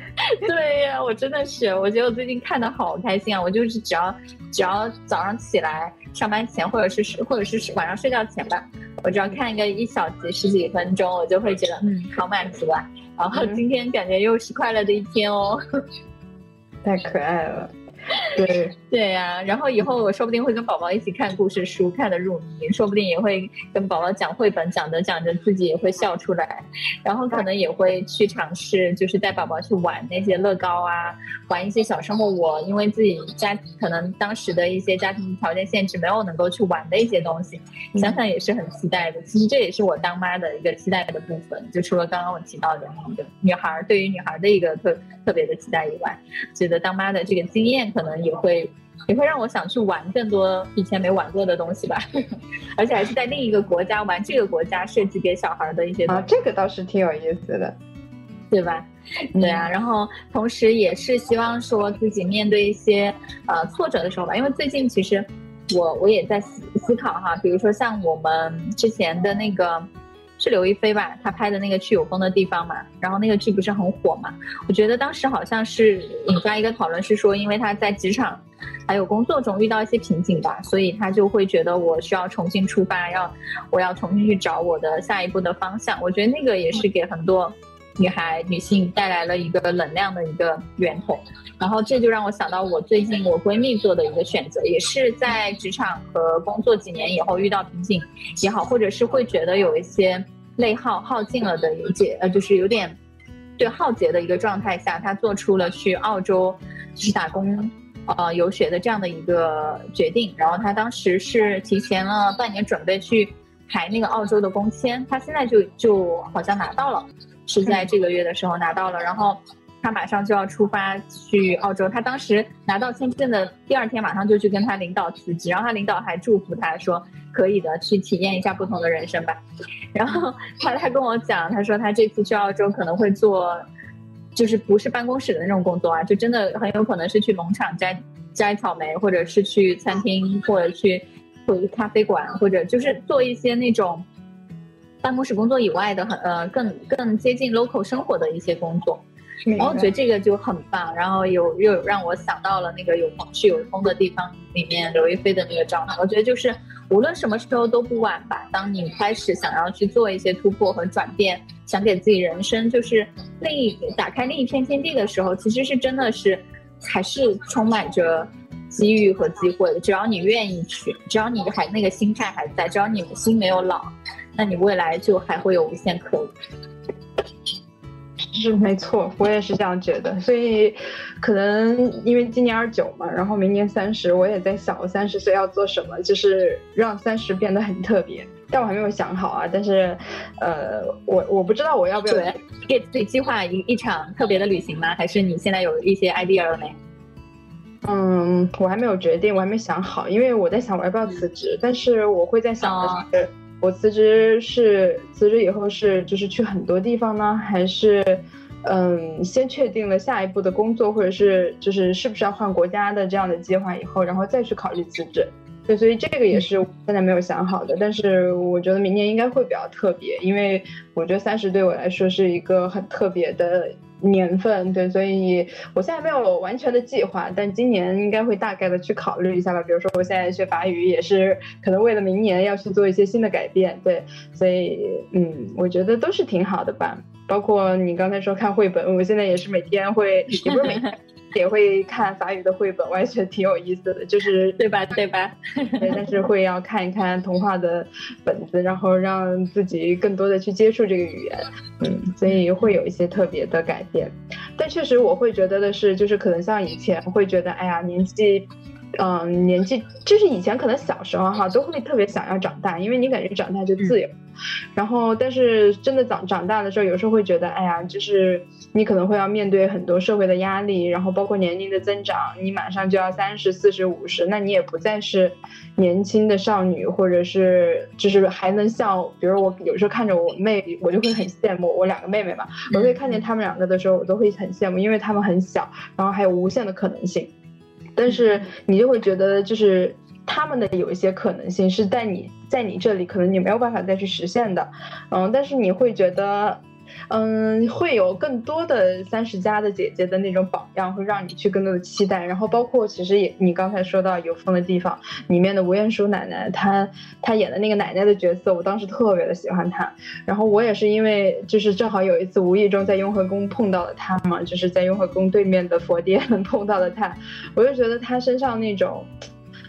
对呀，我真的是，我觉得我最近看的好开心啊！我就是只要只要早上起来上班前，或者是或者是晚上睡觉前吧，我只要看一个一小集十几分钟，我就会觉得嗯好满足啊。然后今天感觉又是快乐的一天哦，太可爱了。对 对呀，然后以后我说不定会跟宝宝一起看故事书，看得入迷，说不定也会跟宝宝讲绘本，讲着讲着自己也会笑出来，然后可能也会去尝试，就是带宝宝去玩那些乐高啊，玩一些小时候我因为自己家可能当时的一些家庭条件限制，没有能够去玩的一些东西，想想也是很期待的。其实这也是我当妈的一个期待的部分，就除了刚刚我提到的那个女孩对于女孩的一个特特别的期待以外，觉得当妈的这个经验。可能也会也会让我想去玩更多以前没玩过的东西吧，而且还是在另一个国家玩这个国家设计给小孩的一些啊，这个倒是挺有意思的，对吧？对啊，然后同时也是希望说自己面对一些呃挫折的时候吧，因为最近其实我我也在思思考哈，比如说像我们之前的那个。是刘亦菲吧？她拍的那个去有风的地方嘛，然后那个剧不是很火嘛？我觉得当时好像是引发一个讨论，是说因为她在职场还有工作中遇到一些瓶颈吧，所以她就会觉得我需要重新出发，要我要重新去找我的下一步的方向。我觉得那个也是给很多女孩女性带来了一个能量的一个源头。然后这就让我想到我最近我闺蜜做的一个选择，也是在职场和工作几年以后遇到瓶颈也好，或者是会觉得有一些内耗耗尽了的一解，呃，就是有点对耗竭的一个状态下，她做出了去澳洲去打工呃游学的这样的一个决定。然后她当时是提前了半年准备去排那个澳洲的工签，她现在就就好像拿到了，是在这个月的时候拿到了，然后。他马上就要出发去澳洲，他当时拿到签证的第二天，马上就去跟他领导辞职，然后他领导还祝福他说：“可以的，去体验一下不同的人生吧。”然后他他跟我讲，他说他这次去澳洲可能会做，就是不是办公室的那种工作啊，就真的很有可能是去农场摘摘草莓，或者是去餐厅，或者去或者咖啡馆，或者就是做一些那种办公室工作以外的很呃更更接近 local 生活的一些工作。然后我觉得这个就很棒，然后有又让我想到了那个有风是有风的地方里面刘亦菲的那个状态。我觉得就是无论什么时候都不晚吧。当你开始想要去做一些突破和转变，想给自己人生就是另一打开另一片天地的时候，其实是真的是还是充满着机遇和机会的。只要你愿意去，只要你还那个心态还在，只要你心没有老，那你未来就还会有无限可能。是没错，我也是这样觉得。所以，可能因为今年二十九嘛，然后明年三十，我也在想我三十岁要做什么，就是让三十变得很特别。但我还没有想好啊。但是，呃，我我不知道我要不要给自己计划一一场特别的旅行吗？还是你现在有一些 idea 了没？嗯，我还没有决定，我还没想好，因为我在想我要不要辞职。但是我会在想的是。我辞职是辞职以后是就是去很多地方呢，还是，嗯，先确定了下一步的工作，或者是就是是不是要换国家的这样的计划以后，然后再去考虑辞职。对，所以这个也是现在没有想好的。但是我觉得明年应该会比较特别，因为我觉得三十对我来说是一个很特别的。年份对，所以我现在没有完全的计划，但今年应该会大概的去考虑一下吧。比如说，我现在学法语也是可能为了明年要去做一些新的改变，对，所以嗯，我觉得都是挺好的吧。包括你刚才说看绘本，我现在也是每天会，也不是每天。也会看法语的绘本，我也觉得挺有意思的，就是 对吧？对吧？对，但是会要看一看童话的本子，然后让自己更多的去接触这个语言，嗯，所以会有一些特别的改变。但确实我会觉得的是，就是可能像以前会觉得，哎呀，年纪。嗯，年纪就是以前可能小时候哈都会特别想要长大，因为你感觉长大就自由。然后，但是真的长长大的时候，有时候会觉得，哎呀，就是你可能会要面对很多社会的压力，然后包括年龄的增长，你马上就要三十四十五十，那你也不再是年轻的少女，或者是就是还能像，比如我有时候看着我妹，我就会很羡慕我两个妹妹嘛，我会看见她们两个的时候，我都会很羡慕，因为她们很小，然后还有无限的可能性。但是你就会觉得，就是他们的有一些可能性是在你在你这里可能你没有办法再去实现的，嗯，但是你会觉得。嗯，会有更多的三十加的姐姐的那种榜样，会让你去更多的期待。然后包括其实也，你刚才说到有风的地方里面的吴彦姝奶奶，她她演的那个奶奶的角色，我当时特别的喜欢她。然后我也是因为就是正好有一次无意中在雍和宫碰到了她嘛，就是在雍和宫对面的佛殿 碰到了她，我就觉得她身上那种。